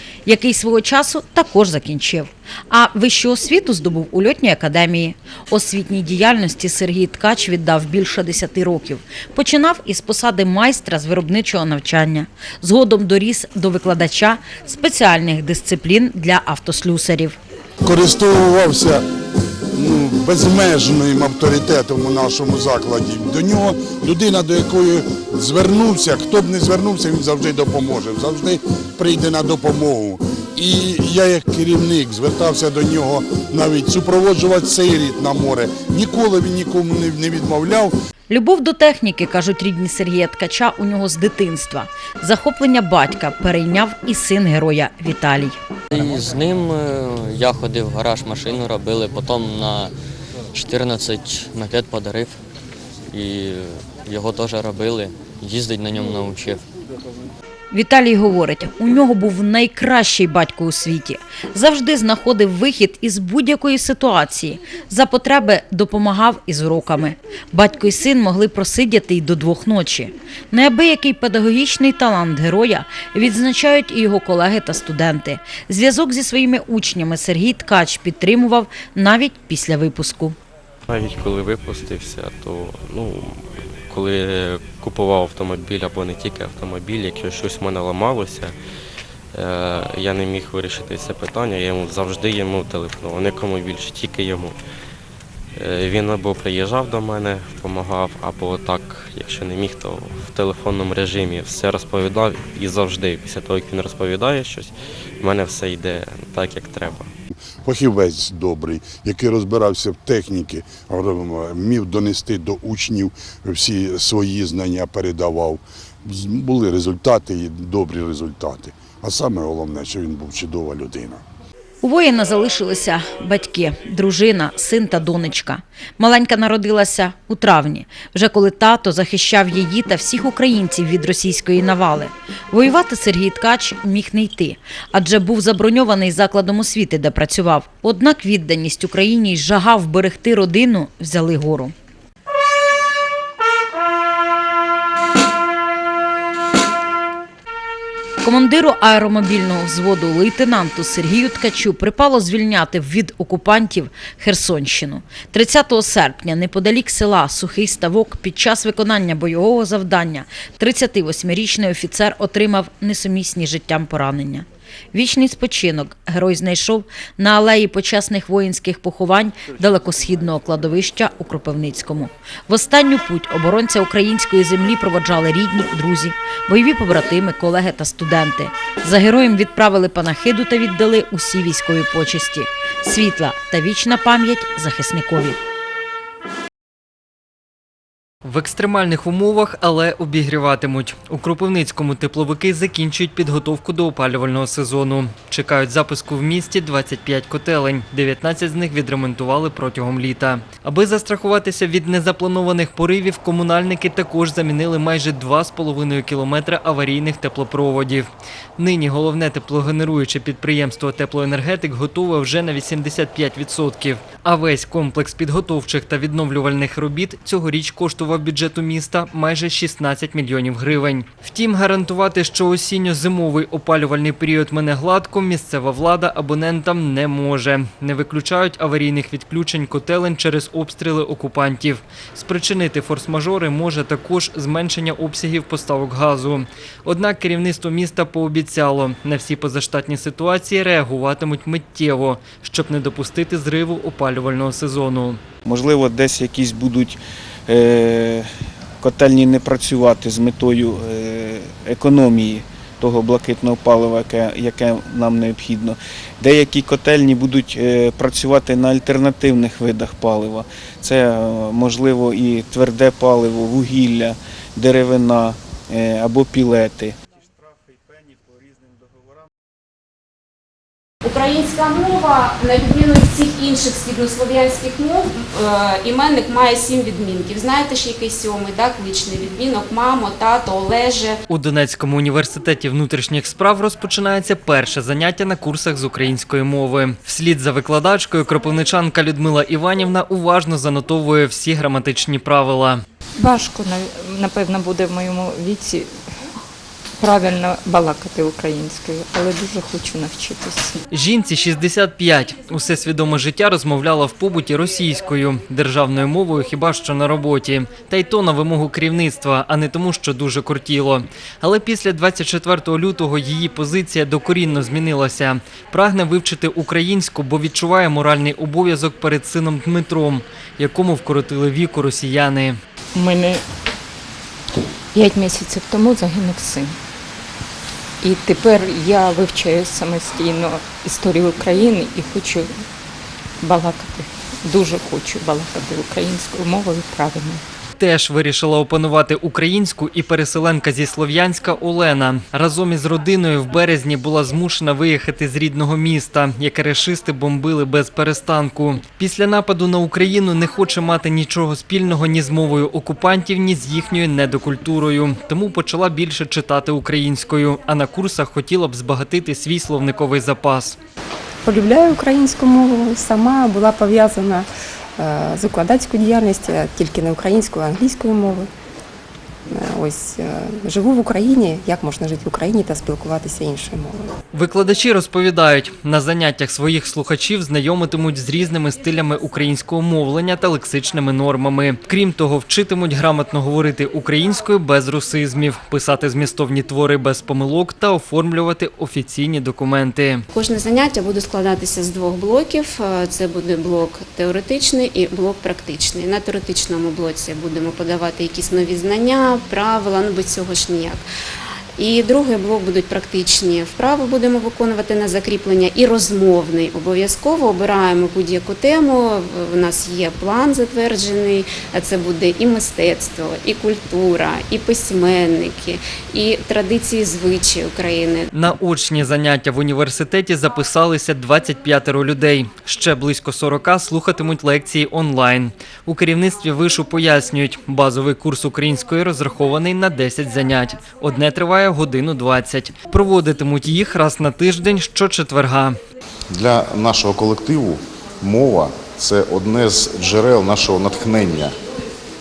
який свого часу також закінчив. А вищу освіту здобув у льотній академії. Освітній діяльності Сергій Ткач віддав більше 10 років. Починав із посади майстра з виробничого навчання. Згодом доріс до викладача спеціальних дисциплін для автослюсарів. користувався ну, безмежним авторитетом у нашому закладі. До нього людина, до якої звернувся, хто б не звернувся, він завжди допоможе, завжди прийде на допомогу. І я, як керівник, звертався до нього навіть супроводжувати сиріт на море. Ніколи він нікому не відмовляв. Любов до техніки, кажуть рідні Сергія Ткача, у нього з дитинства. Захоплення батька перейняв і син героя Віталій. І з ним е, я ходив в гараж, машину робили, потім на 14 макет подарив і його теж робили. Їздить на ньому навчив. Віталій говорить, у нього був найкращий батько у світі. Завжди знаходив вихід із будь-якої ситуації. За потреби допомагав із уроками. Батько і син могли просидіти й до двох ночі. Неабиякий педагогічний талант героя відзначають і його колеги та студенти. Зв'язок зі своїми учнями Сергій Ткач підтримував навіть після випуску. Навіть коли випустився, то ну, коли купував автомобіль або не тільки автомобіль, якщо щось в мене ламалося, е, я не міг вирішити це питання, я йому завжди йому телефонував, нікому більше, тільки йому. Е, Він або приїжджав до мене, допомагав, або так, якщо не міг, то в телефонному режимі все розповідав і завжди, після того, як він розповідає щось, в мене все йде так, як треба. Фахівець добрий, який розбирався в техніці, вмів донести до учнів всі свої знання, передавав. Були результати і добрі результати. А саме головне, що він був чудова людина. У воїна залишилися батьки, дружина, син та донечка. Маленька народилася у травні, вже коли тато захищав її та всіх українців від російської навали. Воювати Сергій Ткач міг не йти, адже був заброньований закладом освіти, де працював. Однак відданість Україні й жага вберегти родину взяли гору. Командиру аеромобільного взводу лейтенанту Сергію Ткачу припало звільняти від окупантів Херсонщину. 30 серпня, неподалік села Сухий Ставок, під час виконання бойового завдання 38-річний офіцер отримав несумісні життям поранення. Вічний спочинок герой знайшов на алеї почесних воїнських поховань далекосхідного кладовища у Кропивницькому. В останню путь оборонця української землі проводжали рідні, друзі, бойові побратими, колеги та студенти. За героєм відправили панахиду та віддали усі військові почесті. Світла та вічна пам'ять захисникові. В екстремальних умовах, але обігріватимуть. У Кропивницькому тепловики закінчують підготовку до опалювального сезону. Чекають запуску в місті 25 котелень. 19 з них відремонтували протягом літа. Аби застрахуватися від незапланованих поривів, комунальники також замінили майже 2,5 кілометри аварійних теплопроводів. Нині головне теплогенеруюче підприємство Теплоенергетик готове вже на 85%. А весь комплекс підготовчих та відновлювальних робіт цьогоріч коштував бюджету міста майже 16 мільйонів гривень. Втім, гарантувати, що осінньо-зимовий опалювальний період мене гладко, місцева влада абонентам не може. Не виключають аварійних відключень котелень через обстріли окупантів. Спричинити форс-мажори може також зменшення обсягів поставок газу. Однак керівництво міста пообіцяло, на всі позаштатні ситуації реагуватимуть миттєво, щоб не допустити зриву опалювального сезону. Можливо, десь якісь будуть е, котельні не працювати з метою е, економії того блакитного палива, яке, яке нам необхідно. Деякі котельні будуть е, працювати на альтернативних видах палива. Це можливо і тверде паливо, вугілля, деревина або пілети. Українська мова, на відміну від всіх інших східнослов'янських мов, е, іменник має сім відмінків. Знаєте ж який сьомий, так? Кличний відмінок, мамо, тато, Олеже. У Донецькому університеті внутрішніх справ розпочинається перше заняття на курсах з української мови. Вслід за викладачкою кропивничанка Людмила Іванівна уважно занотовує всі граматичні правила. Важко, напевно, буде в моєму віці правильно балакати українською, але дуже хочу навчитися. Жінці 65. Усе свідоме життя розмовляла в побуті російською, державною мовою хіба що на роботі. Та й то на вимогу керівництва, а не тому, що дуже кортіло. Але після 24 лютого її позиція докорінно змінилася. Прагне вивчити українську, бо відчуває моральний обов'язок перед сином Дмитром, якому вкоротили віку росіяни. У мене п'ять місяців тому загинув син. І тепер я вивчаю самостійно історію України і хочу балакати. Дуже хочу балакати українською мовою правильно. Теж вирішила опанувати українську і переселенка зі Слов'янська Олена. Разом із родиною в березні була змушена виїхати з рідного міста, яке решисти бомбили без перестанку. Після нападу на Україну не хоче мати нічого спільного ні з мовою окупантів, ні з їхньою недокультурою. Тому почала більше читати українською, а на курсах хотіла б збагатити свій словниковий запас. полюбляю українську мову. Сама була пов'язана е, діяльність тільки не українську, а англійською мовою. Ось е, живу в Україні. Як можна жити в Україні та спілкуватися іншою мовою? Викладачі розповідають, на заняттях своїх слухачів знайомитимуть з різними стилями українського мовлення та лексичними нормами. Крім того, вчитимуть грамотно говорити українською без русизмів, писати змістовні твори без помилок та оформлювати офіційні документи. Кожне заняття буде складатися з двох блоків. Е, Це буде блок теоретичний і блок практичний. На теоретичному блоці будемо подавати якісь нові знання, правила, ну без цього ж ніяк. І другий блок будуть практичні вправи, будемо виконувати на закріплення і розмовний. Обов'язково обираємо будь-яку тему. В нас є план затверджений. Це буде і мистецтво, і культура, і письменники, і традиції звичаї України. На очні заняття в університеті записалися 25 людей. Ще близько 40 слухатимуть лекції онлайн. У керівництві вишу пояснюють, базовий курс української розрахований на 10 занять. Одне триває годину 20. Проводитимуть їх раз на тиждень щочетверга. Для нашого колективу мова це одне з джерел нашого натхнення,